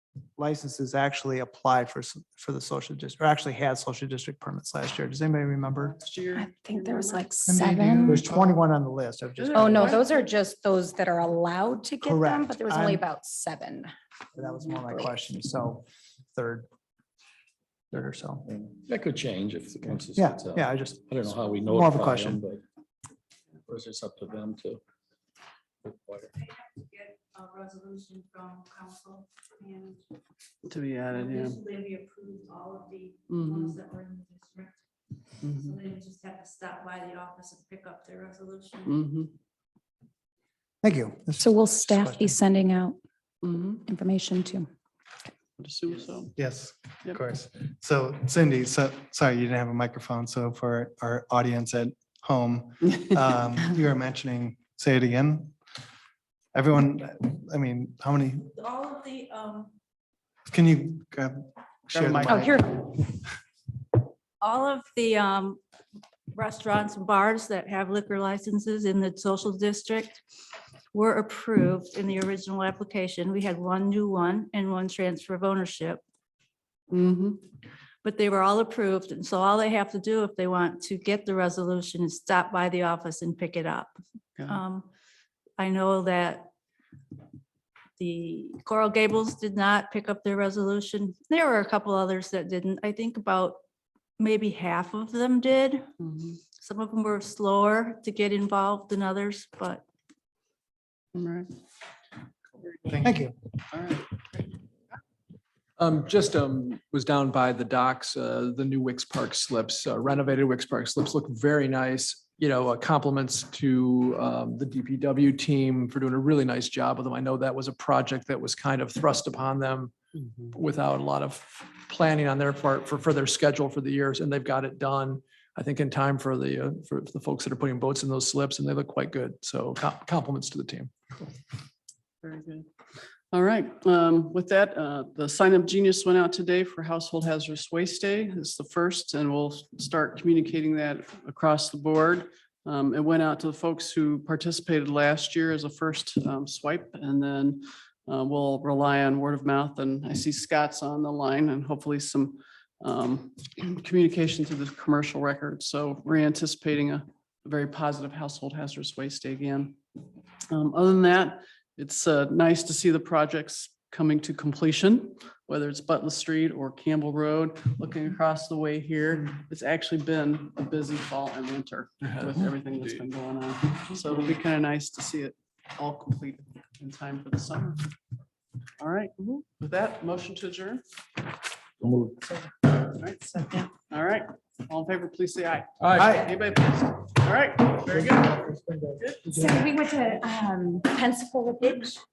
licenses actually applied for, s- for the social district, or actually had social district permits last year. Does anybody remember? last year. I think there was like Somebody do- seven. There's twenty-one on the list. I've just. Oh, no, What? those are just those that are allowed to get them, Correct. but there was only I'm- about seven. That was one of my questions. So third, third or so. That could change if the council. Yeah, yeah, I just, I don't know how we know. More of a question. But of course, it's up to them to. get a resolution from council and To be added, yeah. initially we approved all of the Mm-hmm. Mm-hmm, ones that were in the district. So Mhm, they would just have to stop by the office and pick up their resolution. mm-hmm, mhm, thank you. This- So will staff be question. sending out mm-hmm. mhm. information too? I'd assume so. Yes, of Yep. course. So Cindy, so, sorry, you didn't have a microphone. So for our audience at home, Uh, um, you were mentioning, say it again. Everyone, I mean, how many, All of the, um, can you grab? share the mic. Oh, mic? here, all of the, um, restaurants and bars that have liquor licenses in the social district were approved in the original application. We had one new one and one transfer of ownership. Mm-hmm, Mhm. But they were all approved, and so all they have to do if they want to get the resolution is stop by the office and pick it up. Got it. Um, I know that the Coral Gables did not pick up their resolution. There were a couple others that didn't. I think about maybe half of them did. mm-hmm, Mhm. Some of them were slower to get involved than others, but All right. Thank you. All right. Um, just, um, was down by the docks, uh, the new Wicks Park slips, uh, renovated Wicks Park slips look very nice. You know, uh, compliments to, um, the DPW team for doing a really nice job with them. I know that was a project that was kind of thrust upon them Mhm. without a lot of planning on their part for, for their schedule for the years and they've got it done. I think in time for the, uh, for the folks that are putting boats in those slips and they look quite good. So com- compliments to the team. Very good. All right, um, with that, uh, the Sign Up Genius went out today for Household Hazardous Waste Day. It's the first, and we'll start communicating that across the board. Um, It went out to the folks who participated last year as a first um, swipe, and then uh, we'll rely on word of mouth. And I see Scott's on the line and hopefully some um, communication to the commercial record. So we're anticipating a very positive Household Hazardous Waste Day again. Um, Other than that, it's uh, nice to see the projects coming to completion, whether it's Butler Street or Campbell Road, looking across the way here. It's actually been a busy fall and winter with everything that's been going on. So it'll be kind of nice to see it all completed in time for the summer. All right, with that, motion to adjourn. All right, second. All right, all in favor, please say aye. Aye. Anybody opposed? All right, very good. so we went to um, Pensacola Beach.